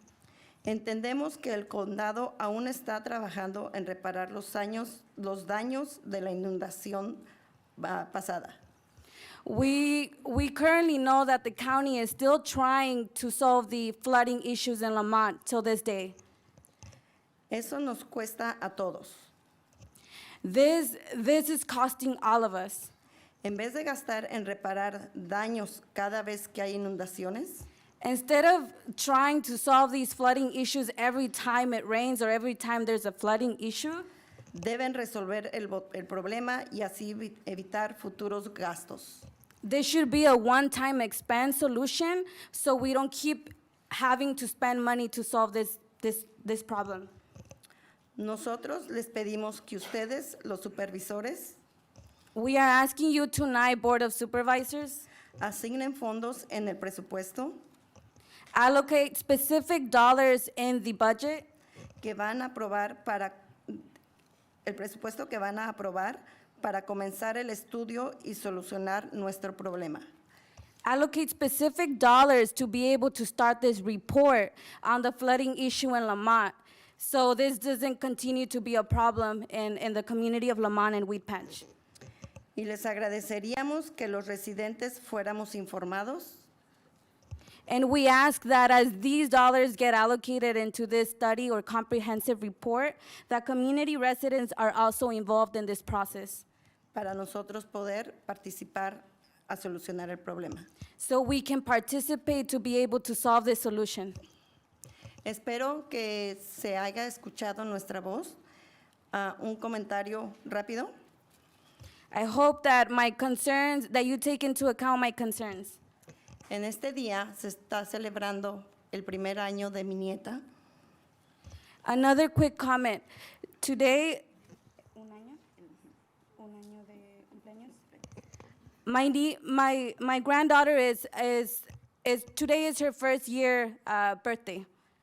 Entendemos que el condado aún está trabajando en reparar los, años, los daños de la inundación ah, pasada. We, we currently know that the county is still trying to solve the flooding issues in Lamont till this day. Eso nos cuesta a todos. This, this is costing all of us. En vez de gastar en reparar daños cada vez que hay inundaciones, Instead of trying to solve these flooding issues every time it rains or every time there's a flooding issue, deben resolver el, bo- el problema y así evi- evitar futuros gastos. this should be a one-time expense solution so we don't keep having to spend money to solve this, this, this problem. Nosotros les pedimos que ustedes, los supervisores, We are asking you tonight, Board of Supervisors, asignen fondos en el presupuesto allocate specific dollars in the budget que van a aprobar para, el presupuesto que van a aprobar para comenzar el estudio y solucionar nuestro problema. allocate specific dollars to be able to start this report on the flooding issue in Lamont. So this doesn't continue to be a problem in, in the community of Lamont and Wheat Patch. Y les agradeceríamos que los residentes fuéramos informados And we ask that as these dollars get allocated into this study or comprehensive report, that community residents are also involved in this process. para nosotros poder participar a solucionar el problema. So we can participate to be able to solve this solution. Espero que se haya escuchado nuestra voz. Ah, un comentario rápido. I hope that my concerns, that you take into account my concerns. En este día se está celebrando el primer año de mi nieta. Another quick comment. Today, my, nie- my, my granddaughter is, is, is, today is her first year uh, birthday.